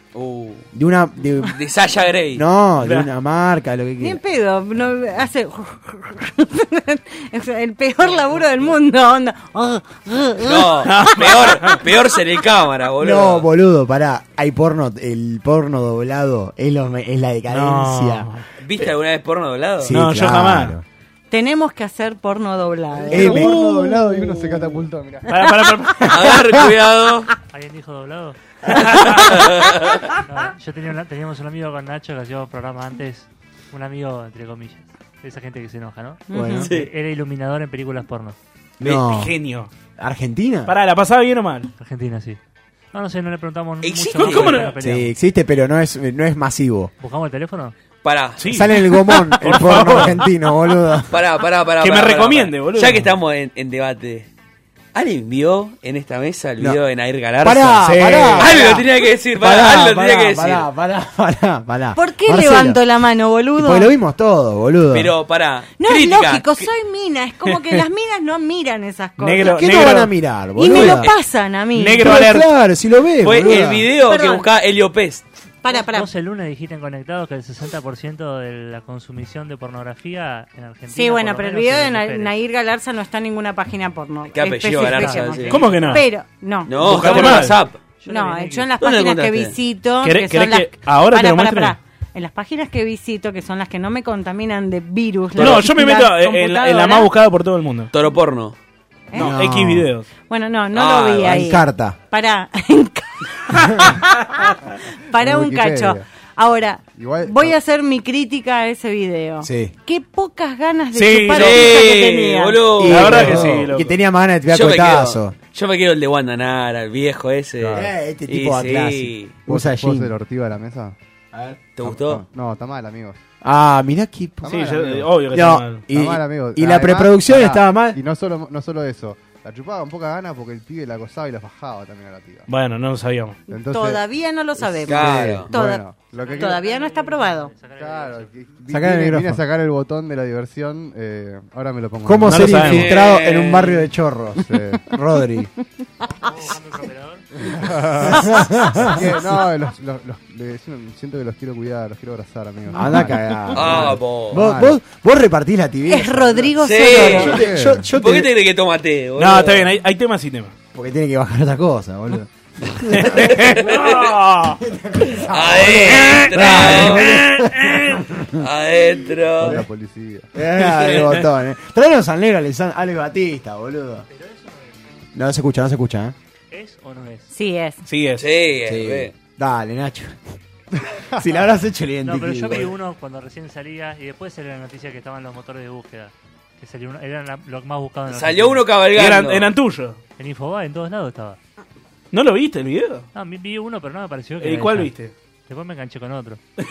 Uh, De una. de- de Sasha Grey. no, de una marca, lo que Ni en quieras. pedo, no, hace Es el peor laburo del mundo, onda. No, peor, peor ser el cámara, boludo. No, boludo, pará. Hay porno, el porno doblado es, lo me- es la decadencia. No. ¿Viste alguna vez porno doblado? Sí, No, yo jamás. Tenemos que hacer porno doblado. Eh, me- Porno doblado y uno se catapultó, mirá. Pará, pará, pará. A ver, cuidado. ¿Alguien dijo doblado? No, yo tenía una- teníamos un amigo con Nacho que hacía un programa antes, un amigo entre comillas, de esa gente que se enoja, ¿no? Bueno. Sí. Era iluminador en películas porno, No. Genio. ¿Argentina? Pará, ¿la pasaba bien o mal? Argentina sí. No, no sé, no le preguntamos ¿Existe? mucho. ¿Cómo no? no? la peleamos. Sí, existe, pero no es, no es masivo. ¿Buscamos el teléfono? Pará, Sí. Sale en el gomón el porno argentino, boludo. pará, pará, pará. Que me pará, pará, recomiende, pará. boludo. Ya que estamos en, en debate. ¿Alguien vio en esta mesa el No. video de Nair Galarza? Pará, Sí. pará. Algo tenía que decir, pará, algo tenía que decir. Pará, pará, pará, pará. ¿Por qué Marcelo, levanto la mano, y boludo? Porque lo vimos todo, boludo. Pero pará, No crítica. es lógico, soy mina. Es como que las minas no miran esas cosas. Negro, ¿Qué no negro. van a mirar, y boludo? me lo pasan a mí. Negro. Pero alert. claro, si lo ves, Fue boluda. el video que Perdón. buscaba Helio Pest. Para, para. Vos el lunes dijiste en Conectados que el 60% de la consumición de pornografía en Argentina. Sí, bueno, por pero lo el menos video es de Na- mujeres. Nair Galarza no está en ninguna página porno. Qué apellido Galarza, Especifiquemos. sí. ¿Cómo que no? Pero, no. No, Buscate buscamos en mal. WhatsApp. Yo la No, eh, vi en yo en las ¿Dónde la páginas que encontraste? visito. ¿Querés- que son querés las- que ahora te Pará, lo pará, muestre? pará. En las páginas que visito, que son las que no me contaminan de virus. No, las- yo me las meto eh, en la, en la más computadoras. buscada por todo el mundo. Toro porno. ¿Eh? No, No. X videos. Bueno, no, no Ah, lo vi en ahí. En carta. Pará. En ca- Pará En un cacho. Wikipedia. Ahora, Igual- ah. voy a hacer mi crítica a ese video. Sí. Qué pocas ganas de Sí, chupar sí, pija que tenía. Eh, boludo. La verdad pero- que sí, loco. Que tenía más ganas de tirar yo, me cotazo. quedo, yo me quedo el de Wanda Nara, el viejo ese. Eh, este Y tipo va sí. clase. ¿Vos, Usa vos jean. el ortigo de la mesa? ¿Te gustó? No, está mal, amigos. Ah, mirá qué... po- Está Sí, mal, yo- amigos. obvio que está No, mal. y, Está mal, amigos. y la Además, preproducción pará, estaba mal. Y no solo, no solo eso. La chupaba con poca gana porque el pibe la acosaba y la bajaba también a la tía. Bueno, no lo sabíamos. Entonces, Todavía no lo sabemos. Claro. Toda- Bueno, lo que Todavía no está aprobado. Claro, que- vi- Sacar el vine, vine micrófono. a sacar el botón de la diversión. eh, ahora me lo pongo. ¿Cómo No ser lo sabemos. infiltrado en un barrio de chorros? Eh, Rodri. que- no, los, los- los- le- siento que los quiero cuidar, los quiero abrazar, amigos. Anda a cagar. Ah, vos. Vos, vos, vos repartís la tibia. Es Rodrigo Sí. Santoro. Yo te- yo- yo ¿Por qué te- te crees que toma té, boludo? No, está bien, hay, hay temas y temas. Porque tiene que bajar otra cosa, boludo. No. Adentro. Con la Adentro. policía. Eh, el botón, eh. Traenos al negro Alex- Alex Batista, boludo. No se escucha, no se escucha, eh. ¿Es o no es? Sí es. Sí, es. Sí, Sí. re. Dale, Nacho. si la habrás hecho, le No, pero identifico. yo vi uno cuando recién salía y después salió la noticia que estaban los motores de búsqueda. Que salió uno, eran la- los más buscados en la Salió uno Argentina. Eran, cabalgando. eran tuyos. En Infobae, en todos lados estaba. ¿No lo viste el video? Ah, vi- vi uno, pero no me pareció que. ¿Y era cuál esa. viste? Después me enganché con otro.